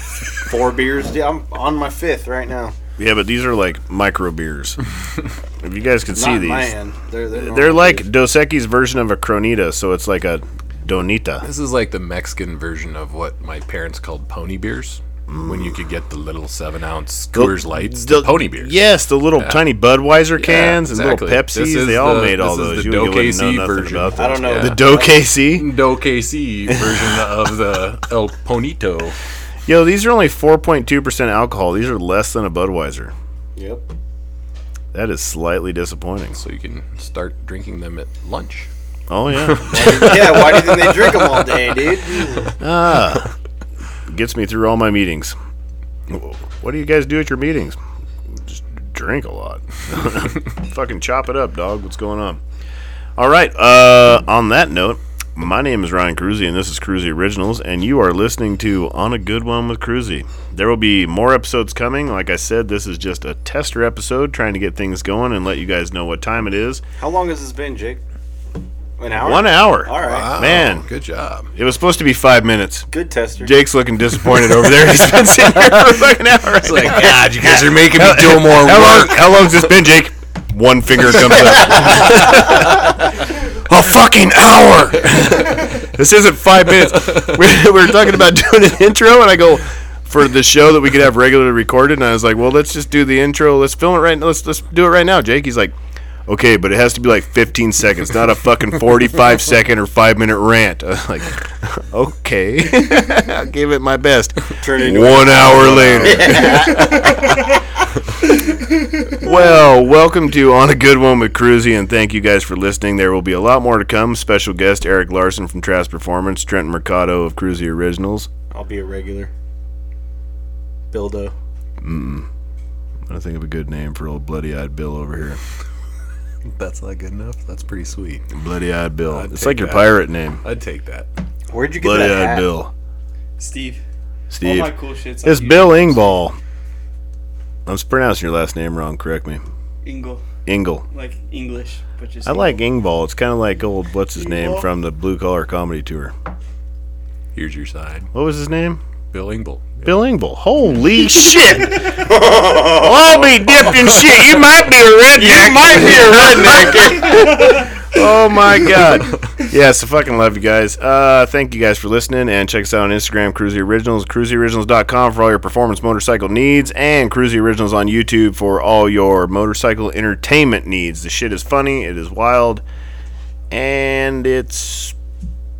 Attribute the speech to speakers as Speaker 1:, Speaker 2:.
Speaker 1: four beers. Yeah, I'm on my fifth right now.
Speaker 2: Yeah, but these are like micro beers. if you guys could see
Speaker 1: Not
Speaker 2: these,
Speaker 1: man. They're they're,
Speaker 2: they're
Speaker 1: normal
Speaker 2: like
Speaker 1: beers.
Speaker 2: Dos Equis version of a Cronita, so it's like a Donita.
Speaker 3: This is like the Mexican version of what my parents called pony beers. When you could get the little seven ounce Coors Lights, the, pony beers.
Speaker 2: Yes, the little tiny Budweiser
Speaker 3: Yeah,
Speaker 2: cans and little
Speaker 3: exactly. This
Speaker 2: Pepsis.
Speaker 3: is
Speaker 2: They all
Speaker 3: the-
Speaker 2: made all those.
Speaker 3: this is
Speaker 2: you
Speaker 3: the
Speaker 2: wouldn't
Speaker 3: Doe
Speaker 2: know
Speaker 3: KC
Speaker 2: nothing
Speaker 3: version.
Speaker 2: about
Speaker 1: I don't
Speaker 2: those.
Speaker 1: know.
Speaker 2: The Doe KC?
Speaker 3: Do KC version of the El Ponito.
Speaker 2: Yo, these are only 4.2% alcohol. These are less than a Budweiser.
Speaker 1: Yep.
Speaker 2: That is slightly disappointing.
Speaker 3: So you can start drinking them at lunch.
Speaker 2: Oh, yeah.
Speaker 1: yeah, why do you think they drink them all day, dude?
Speaker 2: Gets me through all my meetings. What do you guys do at your meetings? Just drink a lot. Fucking chop it up, dog. What's going on? All right. Uh, on that note, my name is Ryan Cruzy, and this is Cruzy Originals, and you are listening to On a Good One with Cruzy. There will be more episodes coming. Like I said, this is just a tester episode trying to get things going and let you guys know what time it is.
Speaker 1: How long has this been, Jake? An hour?
Speaker 2: One hour.
Speaker 1: All right.
Speaker 2: Man.
Speaker 3: good job.
Speaker 2: It was supposed to be five minutes.
Speaker 1: Good tester.
Speaker 2: Jake's looking disappointed over there. He's been sitting here for like an hour. It's like, God, you guys are making me do more how work. Long, how long's this been, Jake? One finger comes up. A fucking hour. this isn't five minutes. We, we were talking about doing an intro, and I go for the show that we could have regularly recorded, and I was like, well, let's just do the intro. Let's film it right. now. Let's let's do it right now, Jake. He's like. Okay, but it has to be like 15 seconds, not a fucking 45 second or five minute rant. I was like, okay, I'll give it my best.
Speaker 1: Turn it into
Speaker 2: One hour later. well, welcome to On a Good One with Cruzy, and thank you guys for listening. There will be a lot more to come. Special guest Eric Larson from Trash Performance, Trent Mercado of Cruzy Originals.
Speaker 1: I'll be a regular. Bildo.
Speaker 2: I think of a good name for old bloody eyed Bill over here.
Speaker 3: That's not good enough. That's pretty sweet.
Speaker 2: Bloody eyed Bill. it's
Speaker 3: take
Speaker 2: like your
Speaker 3: that.
Speaker 2: pirate name.
Speaker 3: I'd take that.
Speaker 1: Where'd you get
Speaker 2: Bloody
Speaker 1: that
Speaker 2: eyed
Speaker 1: hat?
Speaker 2: Bill.
Speaker 4: Steve.
Speaker 2: Steve.
Speaker 4: All Oh my cool shit's
Speaker 2: It's
Speaker 4: on
Speaker 2: Bill Ingvall. I'm pronouncing your last name wrong. Correct me.
Speaker 4: Ingle,
Speaker 2: Ingle.
Speaker 4: like English, but just
Speaker 2: I like Ingvall. It's kind of like old what's his name
Speaker 4: Ingvall?
Speaker 2: from the Blue Collar Comedy Tour.
Speaker 3: Here's your sign.
Speaker 2: What was his name?
Speaker 3: Bill Engvall.
Speaker 2: Bill Ingvall. Holy shit! well, I'll be dipped in shit. You might be a redneck. You might be a redneck. oh my god. Yeah, so fucking love you guys. Uh, thank you guys for listening and check us out on Instagram, Cruzy Originals, cruisyoriginals.com for all your performance motorcycle needs, and Cruzy Originals on YouTube for all your motorcycle entertainment needs. The shit is funny, it is wild, and it's